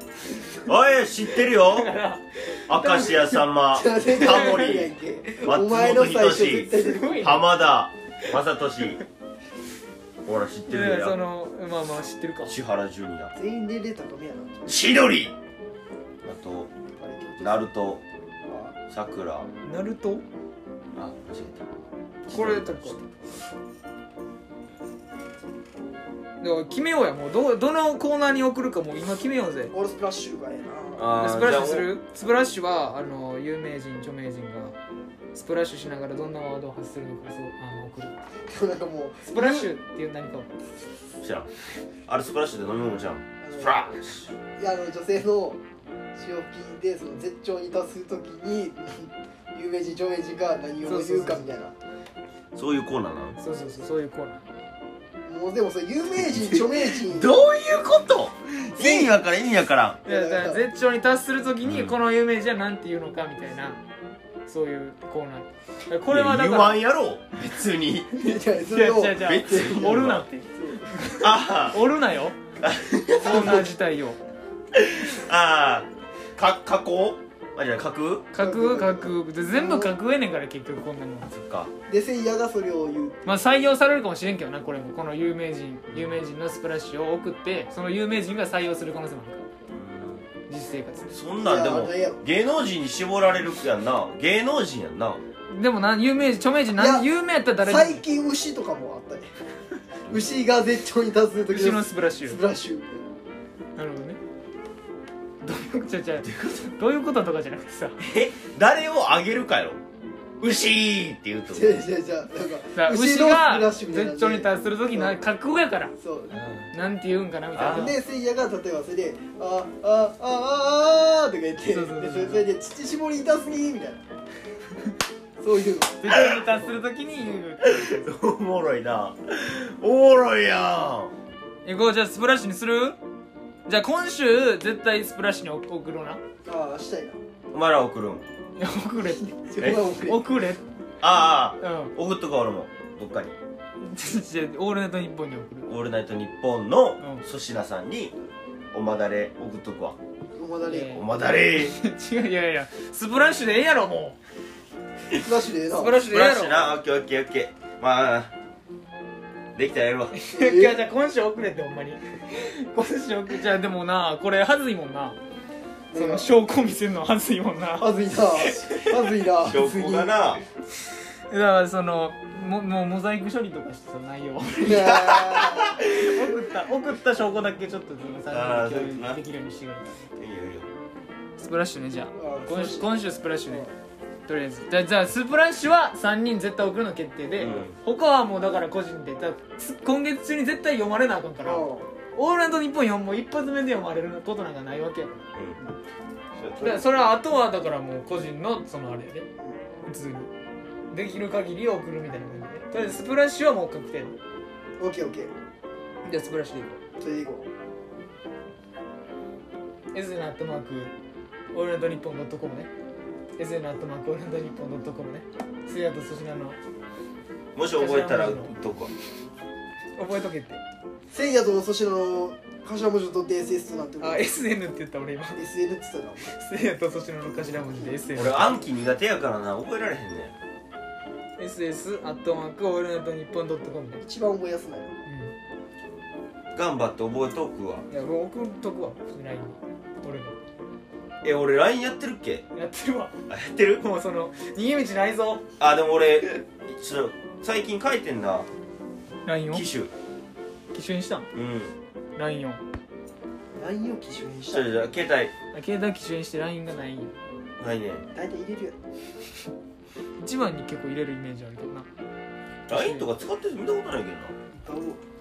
おい知って るよだから明石家さんまじゃあ全然タモわかんないリやんけ松本 お前の最初絶対出て すこごいね浜田雅俊ほら知ってだるからそよのまあまあ知ってるか千原ジュニアない全員で出たかみやな千鳥あとあれ今日ナルトさくらあナルト間違えたこれとかだから決めようやもうどどのコーナーに送るかもう今決めようぜ俺スプラッシュがええなあースプラッシュすじゃあるスプラッシュはあの有名人著名人がスプラッシュしながらどんなワードを発するのかそうあの送る今日なんかもうスプラッシュっていう何かをお知らんあれスプラッシュで飲み物じゃんあのスプラッシュいやあの女性の使用金でその絶頂に達するときに 有名人著名人が何を言うかみたいなそういうコーナーなのそうそうそうそういうコーナーもうでもそれ有名人著名人 どういうこと意味わからん意味わからんいやだから絶頂に達するときにうんこの有名人は何て言うのかみたいなそういうコーナーだからこれはいやだ言かわらんやろ別にいやそいやれ違をう違う別におるなって あおるな よコーナー自体をーあーか加工あじゃあ架空架空架空で全部架空やねんから結局こんなもんそっかでせいやがそれを言うまあ採用されるかもしれんけどなこれもこの有名人有名人のスプラッシュを送ってその有名人が採用する可能性もあるから実生活でそんなんでいやもあれやろ芸能人に絞られるやんな芸能人やんなでもな有名人著名人いや何有名やったら誰で最も近牛とかもあったね 牛が絶頂に達するとき牛のスプラッシュスプラッシュみたい違う違うどういうこととかじゃなくてさえ誰をあげるかやろ牛って言うとじゃじゃじゃなんさか牛のスプラがッシュみたいな絶頂に達する時な覚悟やからそうなんて言うんかなみたいあなでせいやが例えばそれで「あああああ」とか言ってそうそうそうでそれで「乳搾り痛すぎ」みたいな そういうの絶頂に達する時に言うおもろいなおもろいやえこうじゃあスプラッシュにするじゃあ今週絶対スプラッシュに送送ろうなああしたいなんお前ら送るんいや送れって自分は遅れ送れあ あうん送っとくわ俺もどっかにじゃあオールナイトニッポンに送る「オールナイトニッポン」うのん粗品さんに「おまだれ」送っとくわおまだ「れおま だれ」違ういやいやスプラッシュでええやろもスプラッシュでええうなスプラッシュスでプええラやッシろュなオッケーオッケーオッケーまあできたらやるわいやじゃあ今週遅れってほんまに今週遅れじゃあでもなこれはずいもんなその証拠見せるのはずいもんなだかはずいなはずいな証拠がならそのももうモザイク処理とかしてその内容を送 いやった送った証拠だけちょっとそのあ参ー考にそうやなできるようにしてくれいいよいいよスプラッシュねじゃあー今ス週プラ今週スプラッシュねとりあえずじゃあじゃあスプラッシュは3人絶対送るの決定で、うん他はもうだから個人でだからつ今月中に絶対読まれなあかんから「オーールナイトニッポン」4も一発目で読まれることなんかないわけやからうんだからそれはあとはだからもう個人のそのあれやで普通にできる限り送るみたいな感じでとりあえずスプラッシュはもう確定オッケーオッケーじゃあスプラッシュでいこそれでいこう s n アットマークオールナイトニッポンドットコムね s n アットマークオールナイトニッポンドットコムねせいやと粗品のもし覚えたらどこ覚えとけってうせいやと粗品の頭文字を取って SS となってるあ SN って言った俺今 SN って言ったせいやと粗品の頭文字で SN 俺暗記苦手やからな覚えられへんねん SS アットマークオールナイトニッポンドットコムねな一番覚えやすない頑張って覚えとくわうんいや俺送っとくわ普通に LINE に俺もえ俺 LINE やってるっけやってるわ あやってるもうその逃げ道ないぞあでも俺ちょっと最近書いてんな LINE を機種機種にしたんうん LINE を LINE を基準にしちたょっとじゃあ携携帯機種にして LINE がないんよ帯ないね大体入れるやん一番に結構入れるイメージあるけどな LINE とか使ってる人見たことないけどなダウンロー